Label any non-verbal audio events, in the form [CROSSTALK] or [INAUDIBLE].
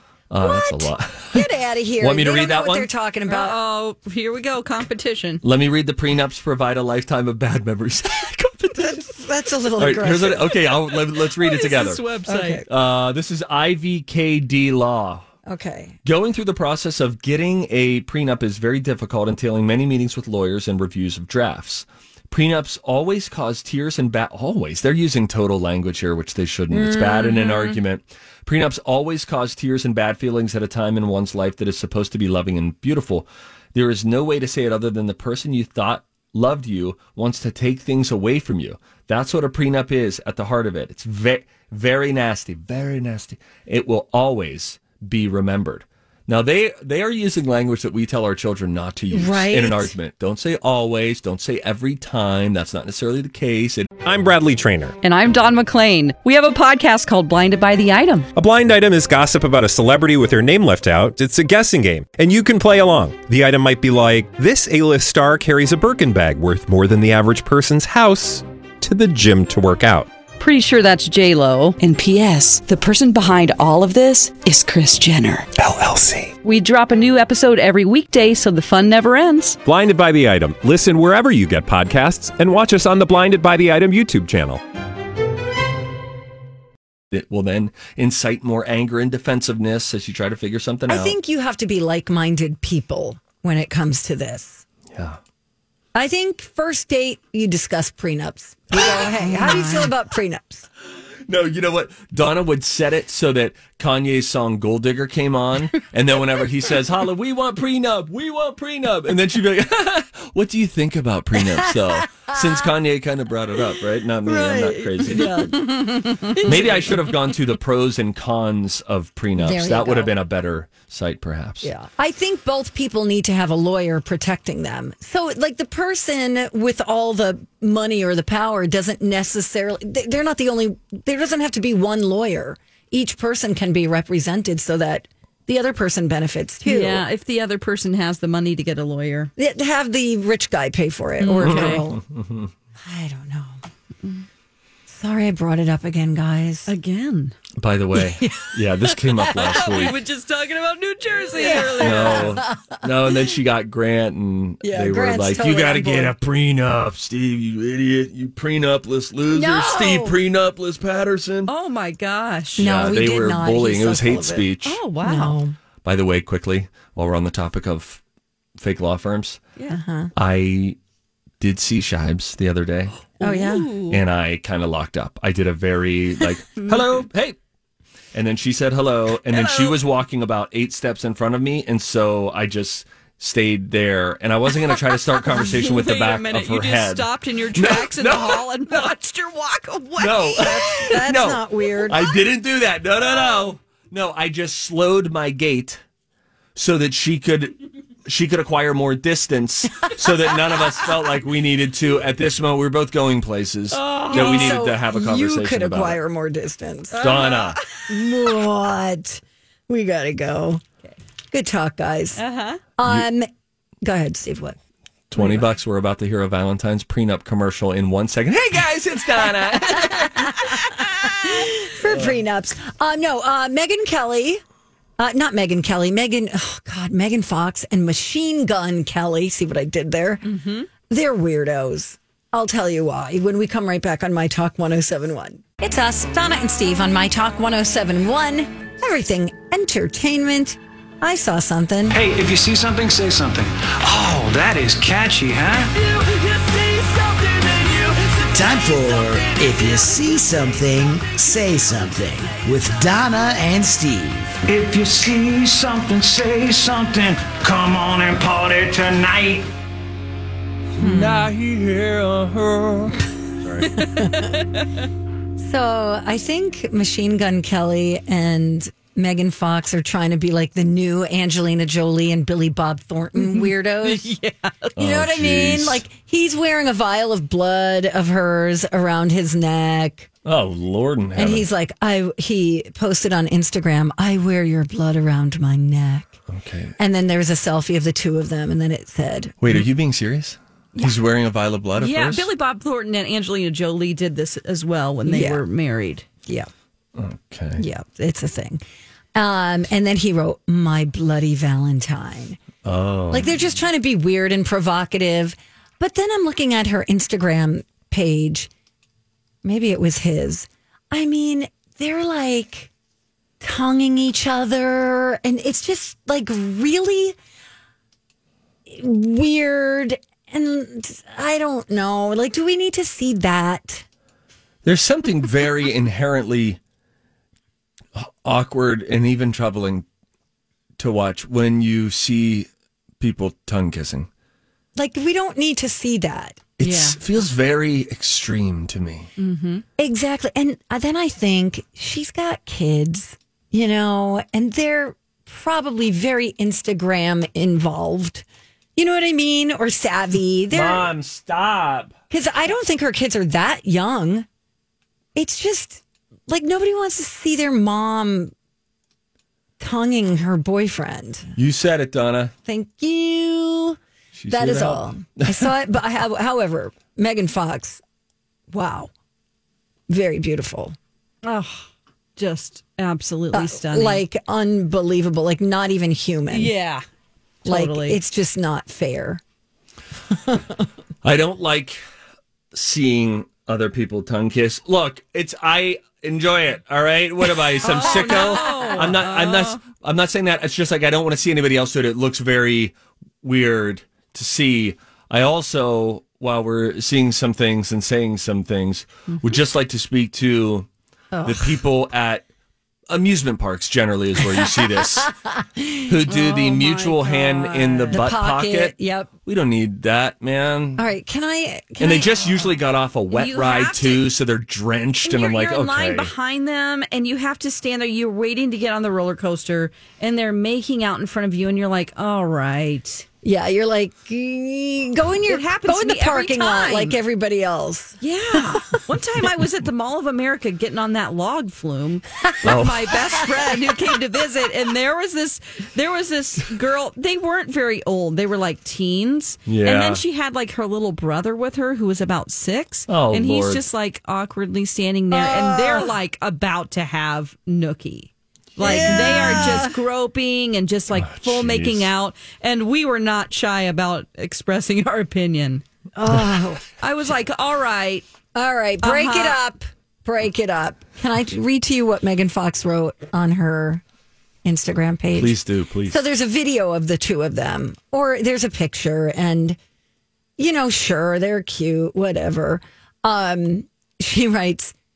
uh, that's a lot. [LAUGHS] Get out of here. Want me to They don't read know that what one? They're talking about. Oh, here we go. Competition. Let me read the prenups provide a lifetime of bad memories. [LAUGHS] Oh, That's a little All right, here's aggressive. what, okay, I'll, let, [LAUGHS] us Oh, read it together. This website. Uh, this is IVKD Law. okay. Going through the process of getting a prenup is very difficult, entailing many meetings with lawyers and reviews of drafts. Prenups always cause tears and bad. Always, they're using total language here, which they shouldn't. It's bad in an argument. Prenups always cause tears and bad feelings at a time in one's life that is supposed to be loving and beautiful. There is no way to say it other than the person you thought loved you wants to take things away from you. That's what a prenup is at the heart of it. It's very, very nasty, very nasty. It will always be remembered. Now they they are using language that we tell our children not to use in Right. an argument. Don't say always. Don't say every time. That's not necessarily the case. It, I'm Bradley Trainer. And I'm Don McClain. We have a podcast called Blinded by the Item. A blind item is gossip about a celebrity with their name left out. It's a guessing game, and you can play along. The item might be like this: A-list star carries a Birkin bag worth more than the average person's house to the gym to work out. Pretty sure that's J Lo. And P.S. The person behind all of this is Chris Jenner. LLC. We drop a new episode every weekday, so the fun never ends. Blinded by the item. Listen wherever you get podcasts, and watch us on the Blinded by the Item YouTube channel. it will then incite more anger and defensiveness as you try to figure something I out. think you have to be like minded people when it comes to this. yeah. I think first date you discuss prenups. You go, [GASPS] hey, how do you feel about prenups? No, you know what? Donna would set it so that Kanye's song Gold Digger came on. And then whenever he says, Holla, we want prenup, we want prenup. And then she'd be like, [LAUGHS] What do you think about prenups, though? Since Kanye kind of brought it up, right? Not me. I'm not crazy. Maybe I should have gone to the pros and cons of There prenups. you That would go. have been a better site, perhaps. Yeah. I think both people need to have a lawyer protecting them. So, like the person with all the money or the power doesn't necessarily, they- they're not the only, there doesn't have to be one lawyer. Each person can be represented so that the other person benefits too. Yeah, if the other person has the money to get a lawyer. Yeah, to have the rich guy pay for it or girl. I don't know. Sorry, I brought it up again, guys. Again. By the [LAUGHS] way, yeah, this came up last week. were just talking about New Jersey earlier. [LAUGHS] No, no, and then she got Grant, and Yeah, they Grant's were like, totally "You got to on board." get a prenup, Steve, you idiot, you prenupless loser, No! Steve prenupless Patterson." Oh my gosh. No, we they did were not. bullying. He's it so was full hate of it. speech. Oh, wow. By the way, quickly while we're on the topic of fake law firms, Yeah. Uh-huh. I did see Shibes the other [GASPS] day, Oh, yeah. and I kind of locked up. I did a very like, [LAUGHS] "Hello, hey." And then she said hello, and then she was walking about eight steps in front of me, and so I just stayed there, and I wasn't going to try to start conversation with the Wait back a minute. of her you just head. stopped in your [LAUGHS] No, tracks in no. the hall and watched her walk away. No, [LAUGHS] That's No. not weird. I didn't do that. No, no, no, no. I just slowed my gait so that she could she could acquire more distance, so that none of us felt like we needed to. At this moment, we were both going places that we needed So to have a conversation You could about. acquire [LAUGHS] more distance. it. Donna, what? We gotta go. Good talk, guys. Uh-huh. Um, go ahead, Steve. What? 20 bucks. We're about to hear a Valentine's prenup commercial in one second. Hey guys, it's Donna. for prenups. Um, no, uh, Megan Kelly, uh, not Megan Kelly, Megan, oh God, Megan Fox and Machine Gun Kelly. See what I did there? Mm-hmm. They're weirdos. I'll tell you why when we come right back on My Talk 1071. It's us, Donna and Steve, on My Talk 1071. Everything entertainment. I saw something. Hey, if you see something, say something. Oh, that is catchy, huh? Time for If You See Something, Say Something with Donna and Steve. If you see something, say something. Come on and party tonight. Now hear her. So I think Machine Gun Kelly and Megan Fox are trying to be like the new Angelina Jolie and Billy Bob Thornton [LAUGHS] weirdos. yeah. You know Mm-hmm. Oh, what I mean? jeez. Like he's wearing a vial of blood of hers around his neck. Oh, Lord in heaven. And he's like, I he posted on Instagram, I wear your blood around my neck. okay. And then there was a selfie of the two of them, and then it said, Wait, are you being serious? He's wearing a vial of blood of yeah, hers? Billy Bob Thornton and Angelina Jolie did this as well when they Yeah. were married. Yeah, Okay. yeah, it's a thing. Um, and then he wrote, My bloody Valentine. Oh. Like they're just trying to be weird and provocative. But then I'm looking at her Instagram page. Maybe it was his. I mean, they're like tonguing each other, and it's just like really weird. And I don't know. Like, do we need to see that? There's [LAUGHS] something very inherently awkward and even troubling to watch when you see people tongue kissing. Like, we don't need to see that. It feels very extreme to me. Exactly. And uh, then I think she's got kids, you know, and they're probably very Instagram involved. You know what I mean? Or savvy. They're stop. because I don't think her kids are that young. It's just like nobody wants to see their mom tonguing her boyfriend. You said it, Donna. Thank you. She's that here is to help. all. I saw it, but [LAUGHS] I have, however, Megan Fox, wow, very beautiful. Just absolutely stunning. Uh, like unbelievable, like not even human. yeah, like totally. it's just not fair. I don't like seeing other people tongue kiss. Look, it's I enjoy it. All right, what am [LAUGHS] I? Some sicko? I'm not. I'm not. I'm not saying that. It's just like I don't want to see anybody else do it. It looks very weird to see. I also, while we're seeing some things and saying some things, would just like to speak to the people at amusement parks. Generally, is where you see this, who do [LAUGHS] the mutual hand in Oh the, butt pocket, pocket. yep. We don't need that, man All right, can I? Can and they I- just usually got off a wet You ride have to- too, so they're drenched, and, you're, I'm like, you're in okay, line behind them, and you have to stand there. You're waiting to get on the roller coaster, and they're making out in front of you, and you're like, "All right, yeah, you're like "Mm, go in your It happens go in to the me every parking lot time. like everybody else. yeah." [LAUGHS] One time, I was at the Mall of America getting on that log flume with Oh. my best friend who came to visit, and there was this there was this girl. They weren't very old; they were like teens, and Yeah. then she had like her little brother with her who was about six, Oh, and Lord. he's just like awkwardly standing there, and Ah. they're like about to have nookie. Like they are just groping and just like full Ah, jeez. making out. And we were not shy about expressing [LAUGHS] our opinion. Oh, I was like, all right. all right, break it Uh-huh. up, break it up. Can I read to you what Megan Fox wrote on her Instagram page? please do, please. So there's a video of the two of them, or there's a picture, and you know, sure, they're cute, whatever. Um, she writes,